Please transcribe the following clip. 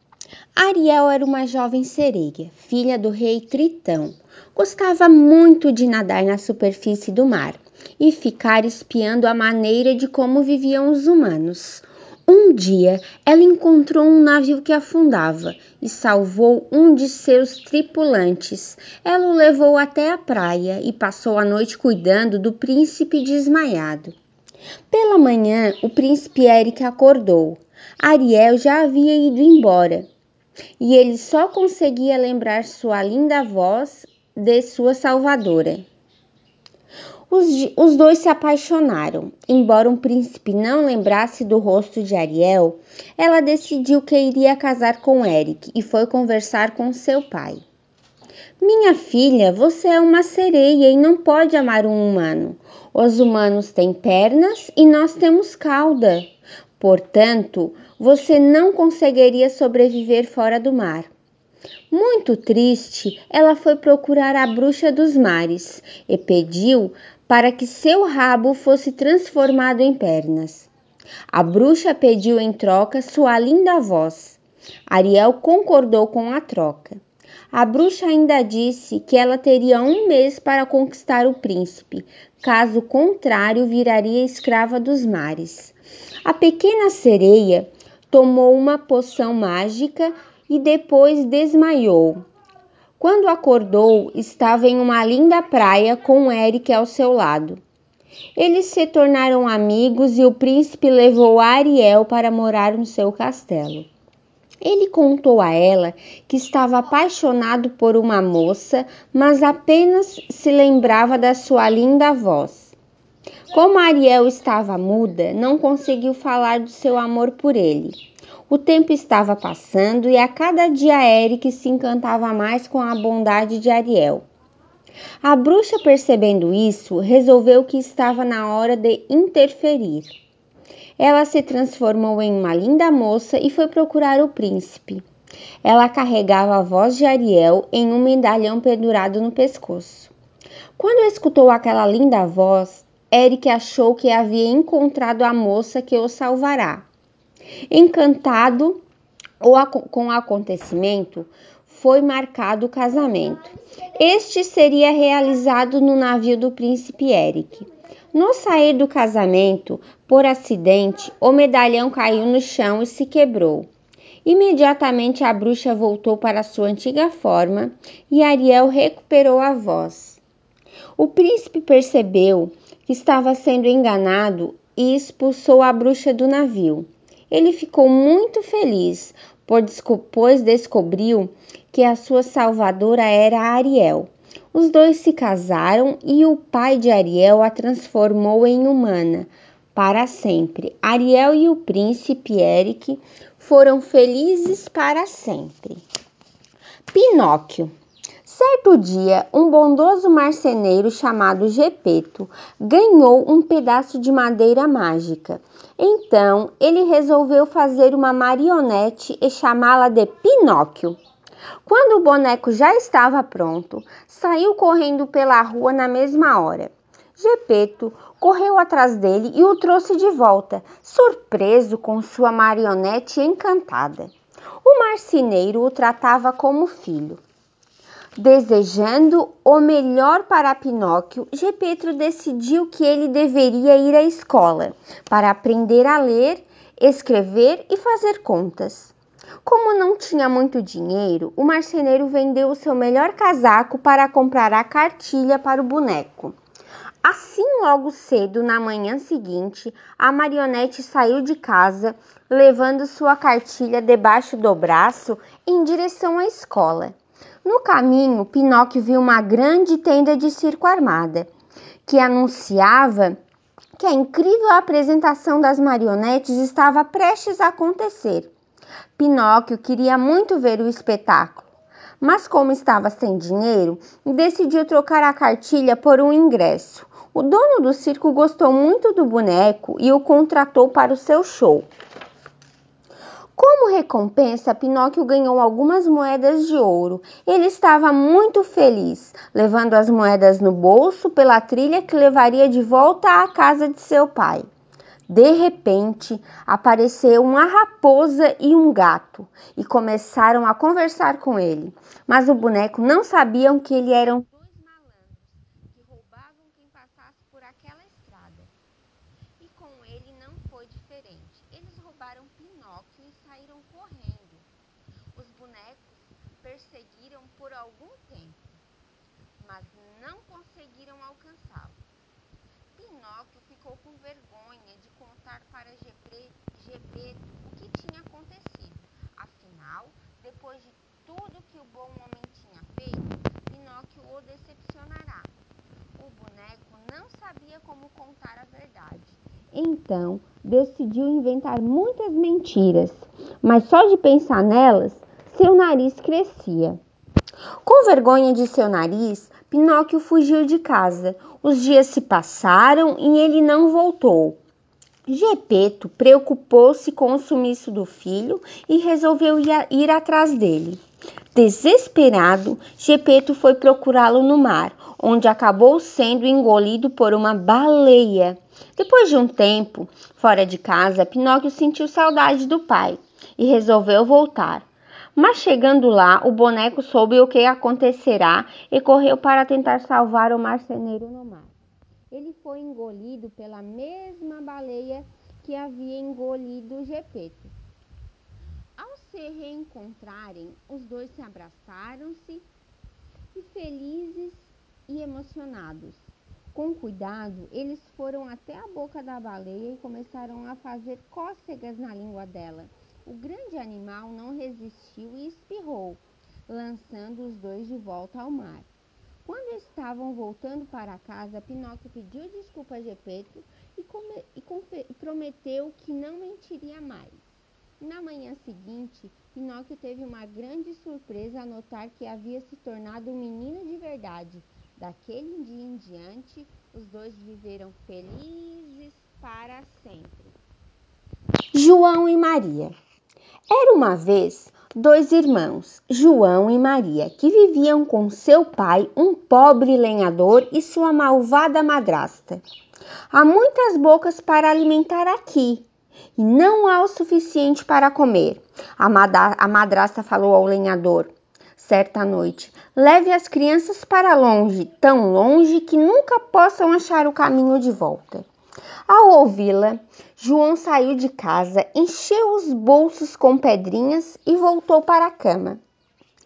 Ariel era uma jovem sereia, filha do rei Tritão. Gostava muito de nadar na superfície do mar e ficar espiando a maneira de como viviam os humanos. Um dia, ela encontrou um navio que afundava e salvou um de seus tripulantes. Ela o levou até a praia e passou a noite cuidando do príncipe desmaiado. Pela manhã, o príncipe Eric acordou. Ariel já havia ido embora e ele só conseguia lembrar sua linda voz de sua salvadora. Os, os, dois se apaixonaram. Embora o príncipe não lembrasse do rosto de Ariel, ela decidiu que iria casar com Eric e foi conversar com seu pai. Minha filha, você é uma sereia e não pode amar um humano. Os humanos têm pernas e nós temos cauda. Portanto, você não conseguiria sobreviver fora do mar. Muito triste, ela foi procurar a bruxa dos mares e pediu para que seu rabo fosse transformado em pernas. A bruxa pediu em troca sua linda voz. Ariel concordou com a troca. A bruxa ainda disse que ela teria um mês para conquistar o príncipe, caso contrário, viraria escrava dos mares. A pequena sereia tomou uma poção mágica e depois desmaiou. Quando acordou, estava em uma linda praia com Eric ao seu lado. Eles se tornaram amigos e o príncipe levou Ariel para morar no seu castelo. Ele contou a ela que estava apaixonado por uma moça, mas apenas se lembrava da sua linda voz. Como Ariel estava muda, não conseguiu falar do seu amor por ele. O tempo estava passando e a cada dia Eric se encantava mais com a bondade de Ariel. A bruxa, percebendo isso, resolveu que estava na hora de interferir. Ela se transformou em uma linda moça e foi procurar o príncipe. Ela carregava a voz de Ariel em um medalhão pendurado no pescoço. Quando escutou aquela linda voz, Eric achou que havia encontrado a moça que o salvará. Encantado com o acontecimento, foi marcado o casamento. Este seria realizado no navio do príncipe Eric. No sair do casamento, por acidente, o medalhão caiu no chão e se quebrou. Imediatamente a bruxa voltou para sua antiga forma e Ariel recuperou a voz. O príncipe percebeu que estava sendo enganado e expulsou a bruxa do navio. Ele ficou muito feliz, pois descobriu que a sua salvadora era Ariel. Os dois se casaram e o pai de Ariel a transformou em humana para sempre. Ariel e o príncipe Eric foram felizes para sempre. Pinóquio. Certo dia, um bondoso marceneiro chamado Gepeto ganhou um pedaço de madeira mágica. Então, ele resolveu fazer uma marionete e chamá-la de Pinóquio. Quando o boneco já estava pronto, saiu correndo pela rua na mesma hora. Gepeto correu atrás dele e o trouxe de volta, surpreso com sua marionete encantada. O marceneiro o tratava como filho. Desejando o melhor para Pinóquio, Gepeto decidiu que ele deveria ir à escola para aprender a ler, escrever e fazer contas. Como não tinha muito dinheiro, o marceneiro vendeu o seu melhor casaco para comprar a cartilha para o boneco. Assim, logo cedo, na manhã seguinte, a marionete saiu de casa, levando sua cartilha debaixo do braço em direção à escola. No caminho, Pinóquio viu uma grande tenda de circo armada, que anunciava que a incrível apresentação das marionetes estava prestes a acontecer. Pinóquio queria muito ver o espetáculo, mas como estava sem dinheiro, decidiu trocar a cartilha por um ingresso. O dono do circo gostou muito do boneco e o contratou para o seu show. Como recompensa, Pinóquio ganhou algumas moedas de ouro. Ele estava muito feliz, levando as moedas no bolso pela trilha que levaria de volta à casa de seu pai. De repente, apareceu uma raposa e um gato e começaram a conversar com ele. Mas o boneco não sabia que ele dois malandros que roubavam quem passasse por aquela estrada. E com ele não foi diferente. Eles roubaram Pinóquio e saíram correndo. Os bonecos perseguiram por algum tempo, mas não conseguiram alcançá-lo. Pinóquio ficou com vergonha de contar para Gepeto o que tinha acontecido. Afinal, depois de tudo que o bom homem tinha feito, Pinóquio o decepcionará. O boneco não sabia como contar a verdade. Então, decidiu inventar muitas mentiras, mas só de pensar nelas, seu nariz crescia. Com vergonha de seu nariz, Pinóquio fugiu de casa. Os dias se passaram e ele não voltou. Gepeto preocupou-se com o sumiço do filho e resolveu ir atrás dele. Desesperado, Gepeto foi procurá-lo no mar, onde acabou sendo engolido por uma baleia. Depois de um tempo fora de casa, Pinóquio sentiu saudade do pai e resolveu voltar. Mas chegando lá, o boneco soube o que acontecerá e correu para tentar salvar o marceneiro no mar. Ele foi engolido pela mesma baleia que havia engolido Gepeto. Ao se reencontrarem, os dois se abraçaram-se e felizes e emocionados. Com cuidado, eles foram até a boca da baleia e começaram a fazer cócegas na língua dela. O grande animal não resistiu e espirrou, lançando os dois de volta ao mar. Quando estavam voltando para casa, Pinóquio pediu desculpa a Gepeto e, come, e, prometeu que não mentiria mais. Na manhã seguinte, Pinóquio teve uma grande surpresa ao notar que havia se tornado um menino de verdade. Daquele dia em diante, os dois viveram felizes para sempre. João e Maria era uma vez dois irmãos, João e Maria, que viviam com seu pai, um pobre lenhador, e sua malvada madrasta. Há muitas bocas para alimentar aqui, e não há o suficiente para comer. A, a madrasta falou ao lenhador certa noite: Leve as crianças para longe, tão longe que nunca possam achar o caminho de volta. Ao ouvi-la, João saiu de casa, encheu os bolsos com pedrinhas e voltou para a cama.